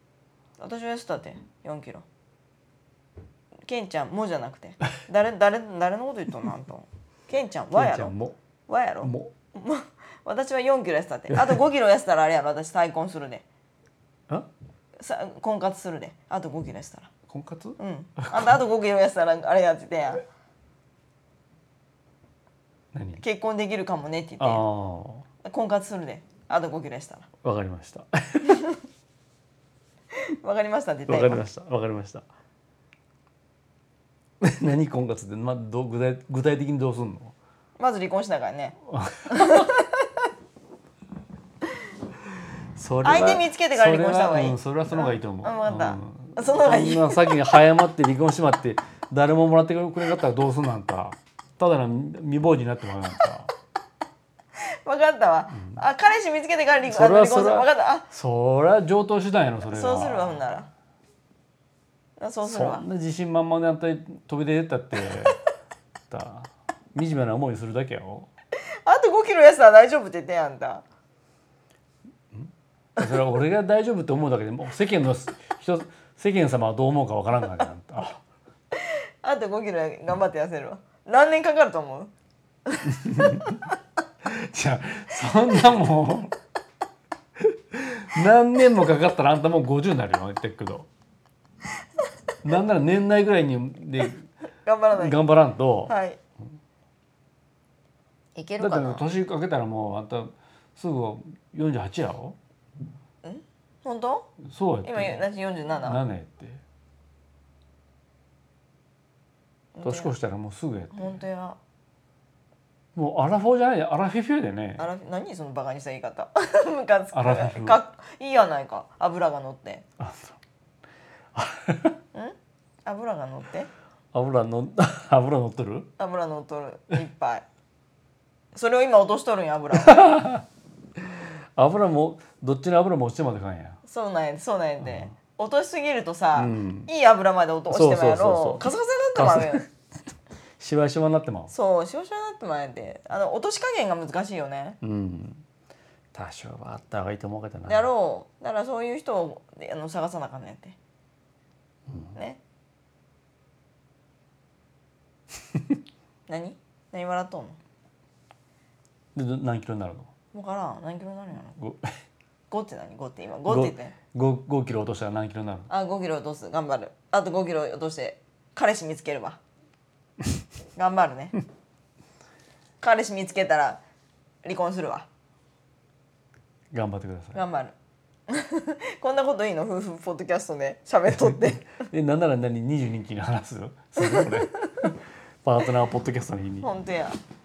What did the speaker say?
私は痩せたって4キロケンちゃんもじゃなくて誰誰誰のこと言っとんのあんたケンちゃんはけやんちゃろんもわやろも私は4キロ痩せたってあと5キロ痩せたらあれやろ私再婚するであさ婚活するであと5キロ痩せたら婚活うんあんたあと5キロ痩せたらあれやっててや何結婚できるかもねってああ言って婚活するであと5キロ痩せたらわかりましたわかりましたって言わっかたりま今したわかりました 何婚活って、まあ、どう具体具体的にどうすんのまず離婚したからねそれは相手見つけてから離婚した方がそれは,、いいうん、それはその方がいいと思うあわかったその方そがいいんな先に早まって離婚しまって誰ももらってくれなかったらどうすんなんかただの未亡人になってもら うなんか分かったわ、あ彼氏見つけてから離そ婚あれのは離婚そすれるは分かったあそりゃ上等手段やろそれはそうするわほんならあそうするそわんな自信満々であんたに飛び出てったってだ惨めな思いするだけやろあと5キロ痩せたら大丈夫って言ってんやんあんたそれは俺が大丈夫って思うだけでもう世間の人世間様はどう思うかわからんからねあんたああと5キロ頑張って痩せるわ何年かかると思うじゃあそんなもう何年もかかったらあんたもう50になるよ言ってっけどなんなら年内ぐらいにで頑張らない頑張らんと、はいいけだるってかもうな年かけたらもうあんたすぐ48やろ本当そうやって今私47 7やって年越したらもうすぐやって本当やもうアラフォーじゃないアラフィフやでねあら何そのバカにした言い方 ムカつくアラフィフかいいやないか油が乗ってあそう 油が乗って油の 油乗っとる油乗っとるいっぱいそれを今落としとるんや油を油もどっちの油も落ちてまでかんやそうなんやそうなんやで、落としすぎるとさ、うんいい油まで落としてもやそうそうそうそろうカサカサになってまうやんしわしわになってまうそうしわしわになってまうやんであの落とし加減が難しいよねうん多少はあった方がいいと思うけどなやろうだからそういう人をあの探さなあかんねんって、ね 何何笑っとんのでど何キロになるの分からん何キロになるんやろご5って何5って今5って言ってご5キロ落としたら何キロになるのあ5キロ落とす頑張るあと5キロ落として彼氏見つけるわ頑張るね彼氏見つけたら離婚するわ頑張ってくだ さい頑張るこんなこといいの夫婦ポッドキャストで喋っとって えなんなら何22期に話すするこ れパートナーポッドキャストの日に本当や